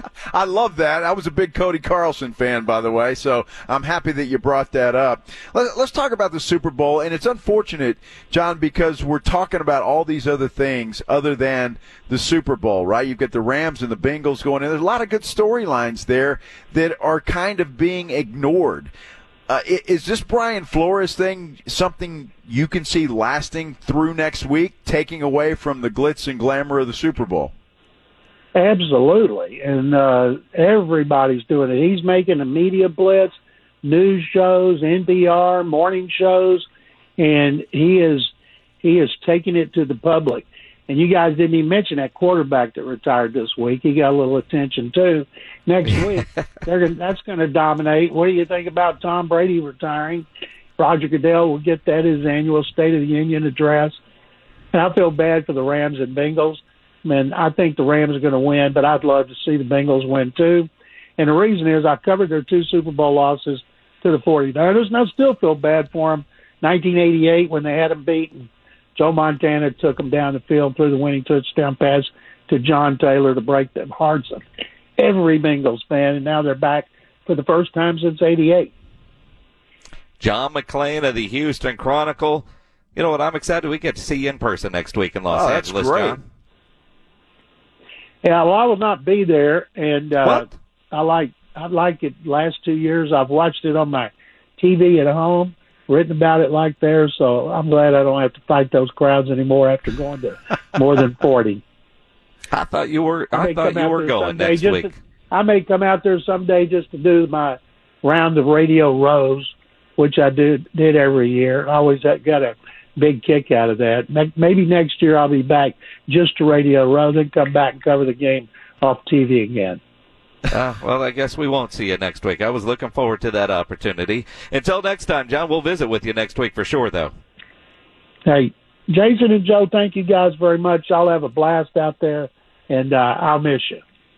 I love that. I was a big Cody Carlson fan, by the way, so I'm happy that you brought that up. Let, us talk about the Super Bowl, and it's unfortunate, John, because we're talking about all these other things other than the Super Bowl, right? You've got the Rams and the Bengals going in. There's a lot of good storylines there that are kind of being ignored. Uh, is this Brian Flores thing something you can see lasting through next week, taking away from the glitz and glamour of the Super Bowl? Absolutely, and uh, everybody's doing it. He's making a media blitz, news shows, NPR, morning shows, and he is he is taking it to the public. And you guys didn't even mention that quarterback that retired this week. He got a little attention too. Next week, they're gonna, that's going to dominate. What do you think about Tom Brady retiring? Roger Goodell will get that his annual State of the Union address. And I feel bad for the Rams and Bengals and I think the Rams are going to win, but I'd love to see the Bengals win too. And the reason is I covered their two Super Bowl losses to the 49ers, and I still feel bad for them. 1988 when they had them beaten, Joe Montana took them down the field, threw the winning touchdown pass to John Taylor to break the hearts of every Bengals fan, and now they're back for the first time since '88. John McClain of the Houston Chronicle. You know what? I'm excited we get to see you in person next week in Los oh, Angeles, great. John. Yeah, well, I will not be there, and uh, I like I like it. Last two years, I've watched it on my TV at home, written about it like there. So I'm glad I don't have to fight those crowds anymore after going to more than forty. I thought you were. I, I thought you were going next week. To, I may come out there someday just to do my round of radio rows, which I did did every year. I always got a big kick out of that. Maybe next year I'll be back just to Radio rather than come back and cover the game off TV again. Uh, well, I guess we won't see you next week. I was looking forward to that opportunity. Until next time, John, we'll visit with you next week for sure, though. Hey, Jason and Joe, thank you guys very much. I'll have a blast out there, and uh, I'll miss you.